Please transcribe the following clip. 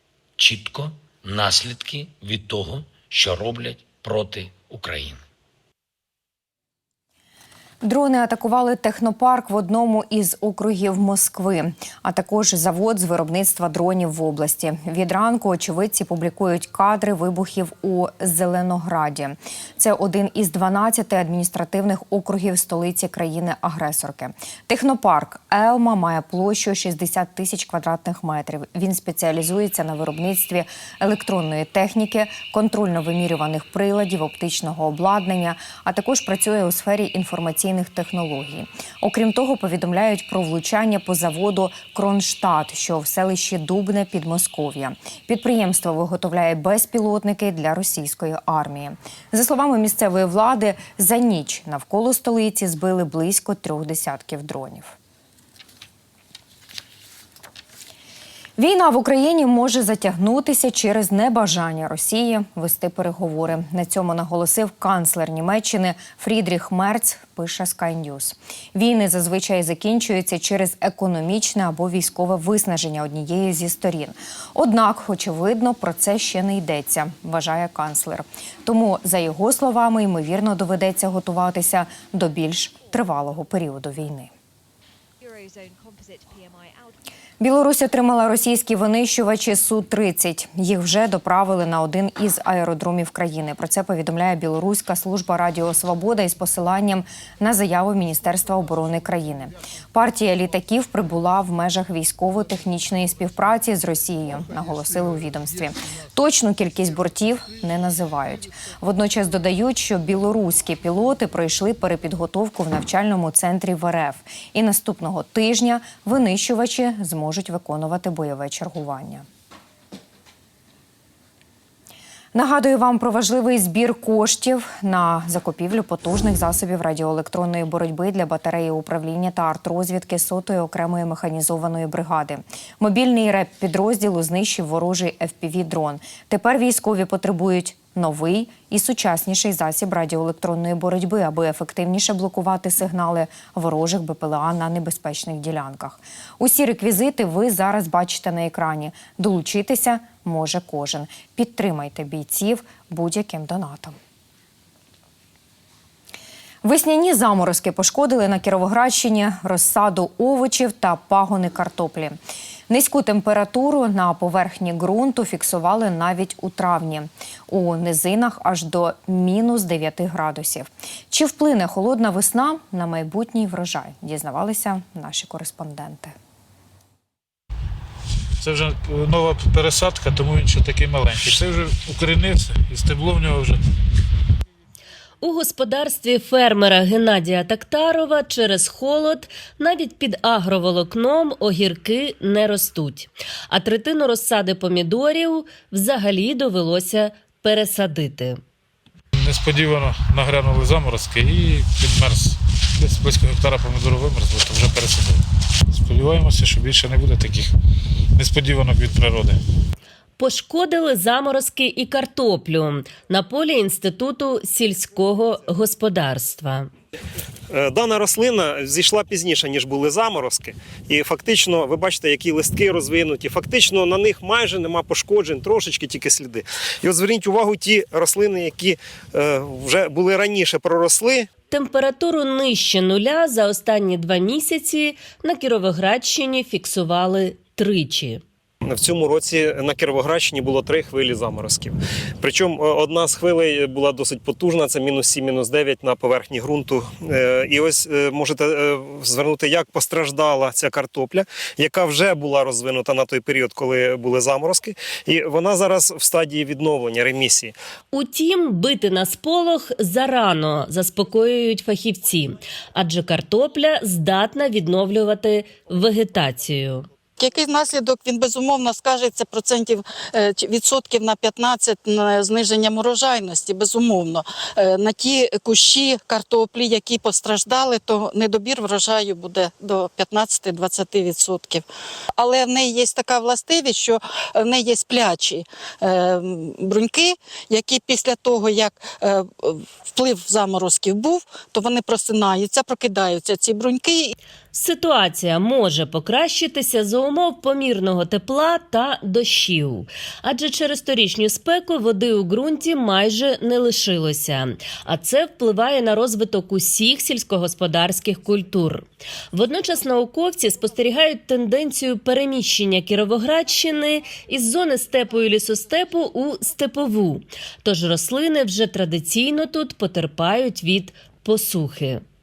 чітко наслідки від того, що роблять проти України. Дрони атакували технопарк в одному із округів Москви, а також завод з виробництва дронів в області. Від ранку очевидці публікують кадри вибухів у Зеленограді. Це один із 12 адміністративних округів столиці країни-агресорки. Технопарк Елма має площу 60 тисяч квадратних метрів. Він спеціалізується на виробництві електронної техніки, контрольно-вимірюваних приладів, оптичного обладнання, а також працює у сфері інформаційних технологій. Окрім того, повідомляють про влучання по заводу Кронштадт, що в селищі Дубне Підмосков'я. Підприємство виготовляє безпілотники для російської армії. За словами місцевої влади, за ніч навколо столиці збили близько трьох десятків дронів. Війна в Україні може затягнутися через небажання Росії вести переговори. На цьому наголосив канцлер Німеччини Фрідріх Мерц. Пише Sky News. Війни зазвичай закінчуються через економічне або військове виснаження однієї зі сторін. Однак, очевидно, про це ще не йдеться, вважає канцлер. Тому, за його словами, ймовірно доведеться готуватися до більш тривалого періоду війни. Білорусь отримала російські винищувачі Су-30. Їх вже доправили на один із аеродромів країни. Про це повідомляє білоруська служба Радіо Свобода із посиланням на заяву Міністерства оборони країни. Партія літаків прибула в межах військово-технічної співпраці з Росією, наголосили у відомстві. Точну кількість бортів не називають. Водночас додають, що білоруські пілоти пройшли перепідготовку в навчальному центрі в РФ. І наступного тижня винищувачі зможуть виконувати бойове чергування. Нагадую вам про важливий збір коштів на закупівлю потужних засобів радіоелектронної боротьби для батареї управління та артрозвідки сотої окремої механізованої бригади. Мобільний реп підрозділу знищив ворожий fpv дрон Тепер військові потребують новий і сучасніший засіб радіоелектронної боротьби, аби ефективніше блокувати сигнали ворожих БПЛА на небезпечних ділянках. Усі реквізити ви зараз бачите на екрані. Долучитися може кожен. Підтримайте бійців будь-яким донатом. Весняні заморозки пошкодили на Кіровоградщині розсаду овочів та пагони картоплі. Низьку температуру на поверхні ґрунту фіксували навіть у травні. У низинах аж до мінус 9 градусів. Чи вплине холодна весна на майбутній врожай? Дізнавалися наші кореспонденти. Це вже нова пересадка, тому він ще такий маленький. Це вже укорінився і стебло в нього вже У господарстві фермера Геннадія Тактарова через холод навіть під агроволокном огірки не ростуть. А третину розсади помідорів взагалі довелося пересадити. несподівано нагрянули заморозки і підмерз. Десь близько гектара помідору вимерзло, то вже пересадили. Сподіваємося, що більше не буде таких несподіванок від природи. Пошкодили заморозки і картоплю на полі інституту сільського господарства. Е, Дана рослина зійшла пізніше, ніж були заморозки, і фактично, ви бачите, які листки розвинуті. Фактично на них майже нема пошкоджень, трошечки тільки сліди. І от зверніть увагу, ті рослини, які е, вже були раніше проросли, Температуру нижче нуля за останні два місяці на Кіровоградщині фіксували тричі. В цьому році на Кіровоградщині було три хвилі заморозків. Причому е, одна з хвилей була досить потужна, це мінус 7, мінус 9 на поверхні ґрунту. Е, І ось е, можете звернути, як постраждала ця картопля, яка вже була розвинута на той період, коли були заморозки. І вона зараз в стадії відновлення, ремісії. Утім, бити на сполох зарано заспокоюють фахівці, адже картопля здатна відновлювати вегетацію. Який наслідок він безумовно скажеться процентів е, відсотків на 15 на зниження урожайності, безумовно. Е, На ті кущі картоплі, які постраждали, то недобір врожаю буде до 15-20 відсотків. Але в неї є така властивість, що в неї є сплячі е, бруньки, які після того, як е, вплив заморозків був, то вони просинаються, прокидаються ці бруньки Ситуація може покращитися за умов помірного тепла та дощів, адже через торічню спеку води у ґрунті майже не лишилося, а це впливає на розвиток усіх сільськогосподарських культур. Водночас науковці спостерігають тенденцію переміщення Кіровоградщини із зони степу і лісостепу у степову. Тож рослини вже традиційно тут потерпають від посухи.